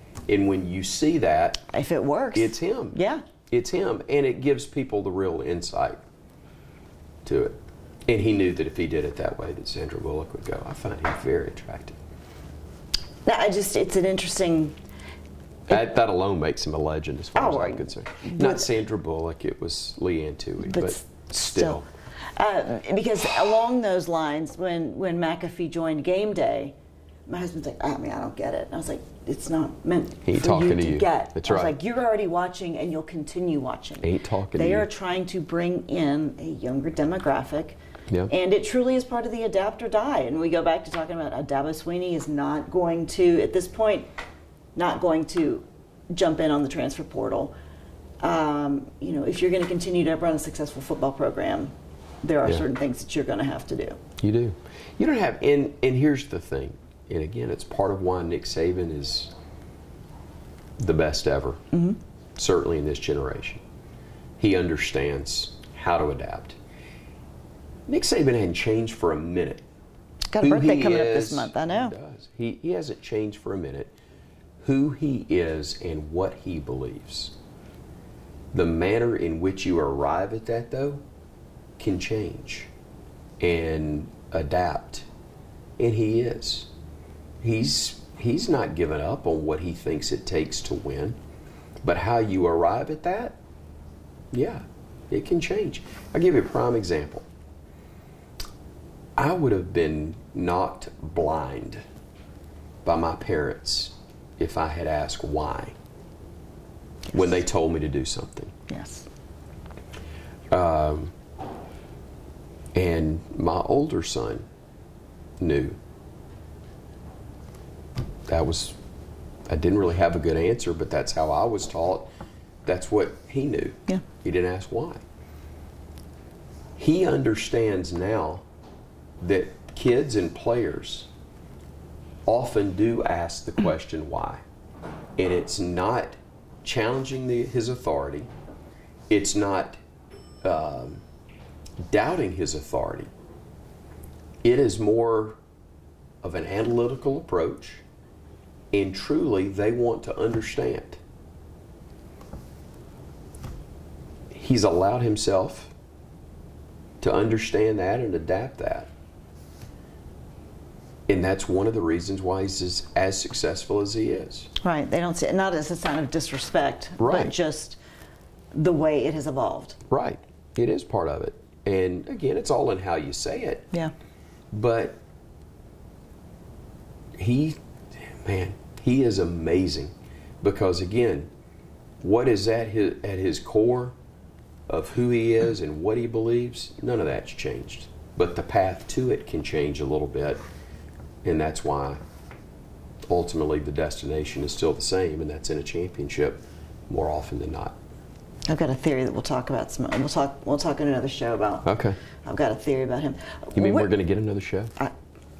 And when you see that, If it works, it's him. Yeah. It's him. And it gives people the real insight to it. And he knew that if he did it that way, that Sandra Bullock would go, I find him very attractive. No, I just it's an interesting. That, that alone makes him a legend as far Oh, as. I'm concerned. Not Sandra Bullock, it was Leigh Anne Tuohy, But but, s- still. Uh, because along those lines, when when McAfee joined Game Day, my husband's like, I mean, I don't get it. And I was like, it's not meant He for talking you to to you. get. That's I was right. like, you're already watching, and you'll continue watching. Ain't talking to They you. are trying to bring in a younger demographic. Yeah. And it truly is part of the adapt or die. And we go back to talking about Adabo Swinney is not going to, at this point, not going to jump in on the transfer portal. Um, you know, if you're going to continue to run a successful football program, there are Yeah. certain things that you're going to have to do. You do. You don't have, and, and here's the thing, and again, it's part of why Nick Saban is the best ever, certainly in this generation. He understands how to adapt. Nick Saban hadn't changed for a minute. Got a birthday coming up this month, I know. He does. He, he hasn't changed for a minute. Who he is and what he believes. The manner in which you arrive at that, though, can change and adapt. And he is. He's he's not given up on what he thinks it takes to win. But how you arrive at that, yeah, it can change. I'll give you a prime example. I would have been knocked blind by my parents if I had asked why when they told me to do something. Yes. Um, and my older son knew. That was, I didn't really have a good answer, but that's how I was taught. That's what he knew. Yeah. He didn't ask why. He understands now that kids and players often do ask the question why. And it's not challenging the, his authority, it's not um, doubting his authority. It is more of an analytical approach, and truly they want to understand. He's allowed himself to understand that and adapt that. And that's one of the reasons why he's as, successful as he is. Right. They don't see it not as a sign of disrespect, Right. but just the way it has evolved. Right. It is part of it. And again, it's all in how you say it. Yeah. But he, man, he is amazing because again, what is at his at his core of who he is and what he believes, none of that's changed. But the path to it can change a little bit, and that's why ultimately the destination is still the same, and that's in a championship more often than not. I've got a theory that we'll talk about some. We'll talk. We'll talk in another show about. Okay. I've got a theory about him. You mean What- we're going to get another show?